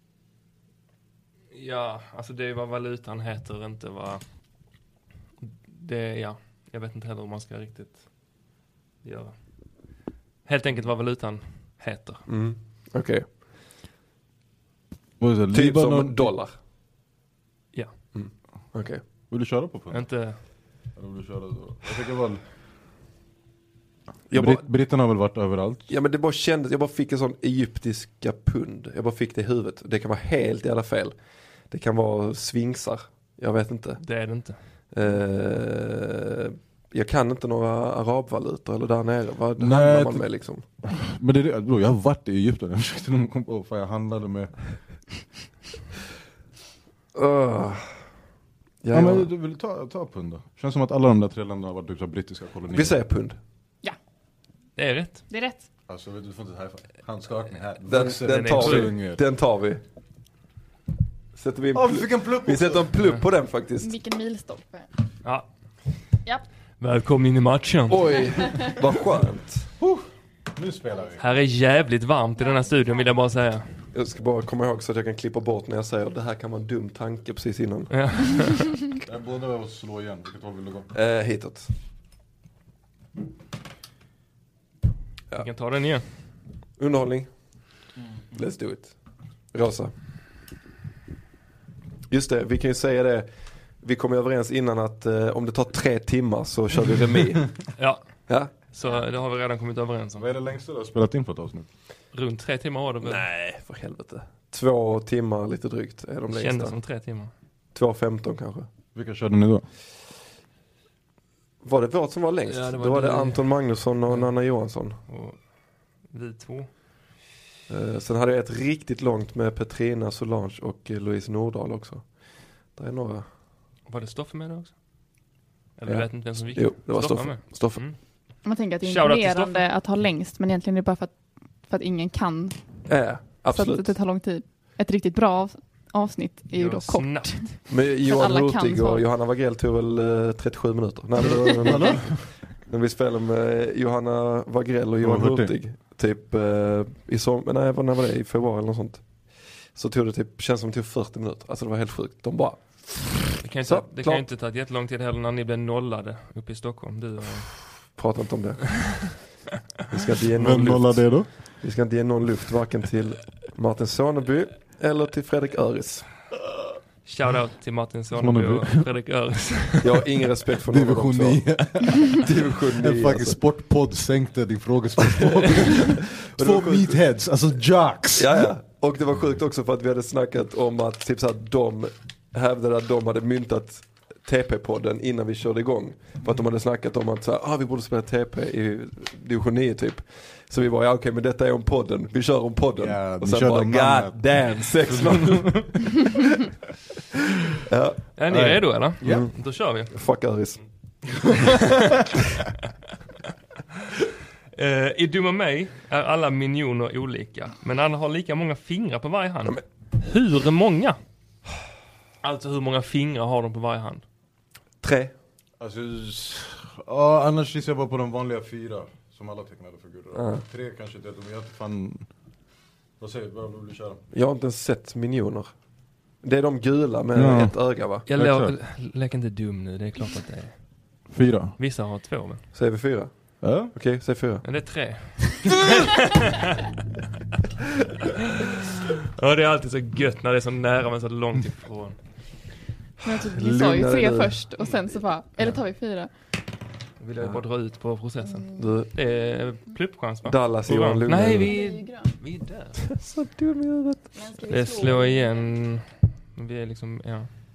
Ja, alltså det är vad valutan heter, inte vad... Det, ja. Jag vet inte heller hur man ska riktigt göra. Helt enkelt vad valutan heter. Mm. Okej, Vad är det? typ som Libanon? dollar. Ja. Mm. Okej. Vill du köra på punkt? Inte... Eller vill du köra då? Jag tänker väl... Jag Brit- bara- Britterna har väl varit överallt? Ja men det bara kändes, jag bara fick en sån egyptiska pund. Jag bara fick det i huvudet. Det kan vara helt jävla fel. Det kan vara svinksar. Jag vet inte. Det är det inte. Eh, jag kan inte några arabvalutor eller där nere. Vad Nej, handlar man det- med liksom? Men det är det, bro, jag har varit i Egypten, jag försökte nog komma på, fan jag handlade med... Öh. ja, Ja, men ja. du vill ta, ta pund då? Känns som att alla de där tre länderna har varit typ så här brittiska kolonier. Vi säger pund. Det är rätt. Det är rätt. Alltså vet du, du får inte high five. Handskakning här. Den, Vuxen. den, är tar absolut vi. inget. den tar vi. Sätter vi, en Åh, vi plupp- fick en plupp vi också. sätter en plupp på den faktiskt. Vilken milstolpe. Ja. Ja. Välkommen in i matchen. Oj, vad skönt. Nu spelar vi. Här är jävligt varmt i den här studion vill jag bara säga. Jag ska bara komma ihåg så att jag kan klippa bort när jag säger det här kan vara en dum tanke precis innan. Ja. Jag båda behöver slå igen, vilket håll vill du gå? Eh, hitåt. Vi kan ta den igen. Underhållning. Mm. Let's do it. Rosa. Just det, vi kan ju säga det. Vi kom överens innan att eh, om det tar tre timmar så kör vi remi. Ja, ja? så det har vi redan kommit överens Vad om. är det längsta du har spelat in på ett avsnitt? Runt tre timmar var det väl? Nej, för helvete. Två timmar lite drygt är de Kändes längsta. som tre timmar. Två femton kanske. Vilka körde ni då? Var det vårt som var längst? Ja, det det var var, det du. Anton Magnusson och Ja. Nanna Johansson. Och vi två. Eh, sen hade jag ett riktigt långt med Petrina Solange och eh, Louise Nordahl också. Där är några. Var det Stoffe med då också? Eller Ja. jag vet inte vem som gick. Jo, det var Stoffe Stoffe. med. Stoffe. Mm. Man tänker att det är Shoutout till imponerande att ha längst, men egentligen är det bara för att, för att ingen kan. Ja, Så att absolut. det tar lång tid. Ett riktigt bra av- avsnitt är ju Går då kort. snabbt. Men Johan alla kan Hurtig och svara. Johanna Wagrell tog väl eh, 37 minuter. Nej, men, men, men, men vi spelade med Johanna Wagrell och Johan Och Hurtig. Hurtig. Typ eh, i som, men nej, vad- när var det? I februari eller något sånt. Så tog det typ, känns som det tog 40 minuter. Alltså det var helt sjukt. De bara, Det kan ju Så, ta- det kan ju klart. inte ta jättelång tid heller när ni blev nollade uppe i Stockholm. Du och... prata inte om det. Vi ska inte ge någon Vem luft. nollade det då? Vi ska inte ge någon luft varken till Martin Soneby eller till Fredrik Öris. Shoutout till Martin Soneby Soneby. och Fredrik Öres. Jag har ingen respekt för någon Division av de 9. två. Division En 9. fucking Alltså. sportpodd sänkte din frågespörsmål. Två meatheads, alltså jocks. Ja, ja. Och det var sjukt också för att vi hade snackat om att typ så här, de hävdade att de hade myntat TP-podden innan vi körde igång. För att de hade snackat om att så här, ah, vi borde spela TP i division 9 typ. Så vi bara, ja okej men detta är om podden, vi kör om podden. Ja, och ni sen körde bara, om god namnet." damn, 6-0. ja, Är ni redo eller? Ja. Då kör vi. fuck Öris. Eh, I Dumma mig är alla minioner olika, men alla har lika många fingrar på varje hand. Hur många? Alltså hur många fingrar har de på varje hand? Tre. Alltså, s- ja, annars gissar jag bara på de vanliga fyra som alla tecknade figurer. Ja. Tre kanske inte, de jag inte fan... Vad säger du? Vad vill du köra? Jag har inte ens sett minioner. Det är de gula med Ja. ett öga va? Jag Ja, lä- lek inte dum nu, det är klart att det är. Fyra? Vissa har två men. Säger vi fyra? Ja. Okej, säg fyra. Men det är tre. ja det är alltid så gött när det är så nära men så långt ifrån. Men jag typ, vi sa ju Lugna dig tre nu. först och sen så bara, eller tar vi fyra? Då vill jag bara dra ut på processen. Du, Det är pluppchans va? Dallas Johan, lugna dig Nej nu. vi är, vi är där. Så dum i huvudet. Det är slå igen. Vi är liksom, ja.